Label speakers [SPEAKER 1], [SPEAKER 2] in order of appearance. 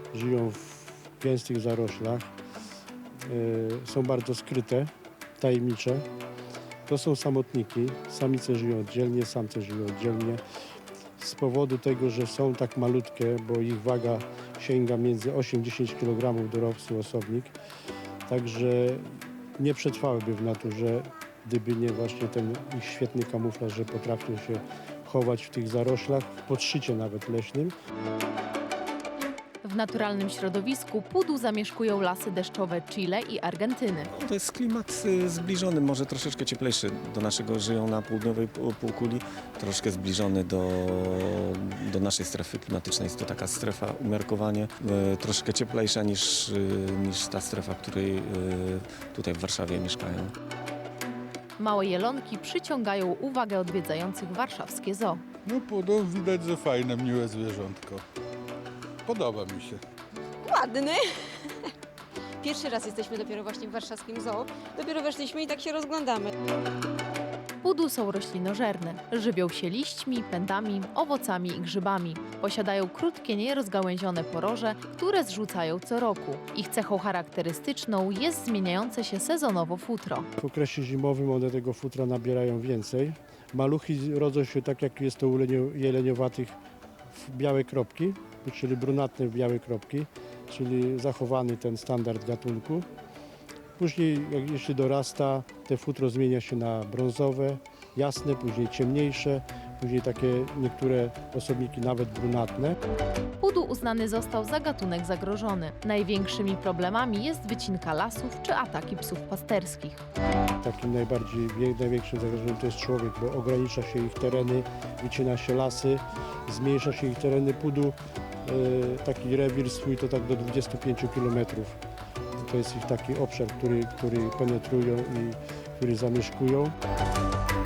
[SPEAKER 1] żyją w gęstych zaroślach, e, są bardzo skryte, tajemnicze. To są samotniki, samice żyją oddzielnie, samce żyją oddzielnie. Z powodu tego, że są tak malutkie, bo ich waga sięga między 8-10 kg dorosły osobnik, także nie przetrwałyby w naturze, gdyby nie właśnie ten ich świetny kamuflaż, że potrafią się chować w tych zaroślach, w podszycie nawet leśnym.
[SPEAKER 2] W naturalnym środowisku pudu zamieszkują lasy deszczowe Chile i Argentyny.
[SPEAKER 3] No, To jest klimat y, zbliżony, może troszeczkę cieplejszy do naszego, żyją na południowej pół- półkuli, troszkę zbliżony do, do naszej strefy klimatycznej. Jest to taka strefa umiarkowanie y, troszkę cieplejsza niż, y, niż ta strefa, w której y, tutaj w Warszawie mieszkają.
[SPEAKER 2] Małe jelonki przyciągają uwagę odwiedzających warszawskie zoo.
[SPEAKER 4] No pudu widać, że fajne, miłe zwierzątko. Podoba mi się.
[SPEAKER 5] ładny. Pierwszy raz jesteśmy dopiero właśnie w warszawskim zoo. Dopiero weszliśmy i tak się rozglądamy.
[SPEAKER 2] Pudu są roślinożerne. Żywią się liśćmi, pędami, owocami i grzybami. Posiadają krótkie, nierozgałęzione poroże, które zrzucają co roku. Ich cechą charakterystyczną jest zmieniające się sezonowo futro.
[SPEAKER 1] W okresie zimowym one tego futra nabierają więcej. Maluchy rodzą się tak, jak jest to u lenio- jeleniowatych w białe kropki, czyli brunatne w białe kropki, czyli zachowany ten standard gatunku. Później, jak jeśli dorasta, te futro zmienia się na brązowe, jasne, później ciemniejsze, później takie niektóre osobniki nawet brunatne.
[SPEAKER 2] Pudu uznany został za gatunek zagrożony. Największymi problemami jest wycinka lasów czy ataki psów pasterskich.
[SPEAKER 1] Takim najbardziej, największym zagrożeniem to jest człowiek, bo ogranicza się ich tereny, wycina się lasy, zmniejsza się ich tereny pudu. E, Taki rewir swój to tak do 25 km. To jest ich taki obszar, który, który penetrują i który zamieszkują.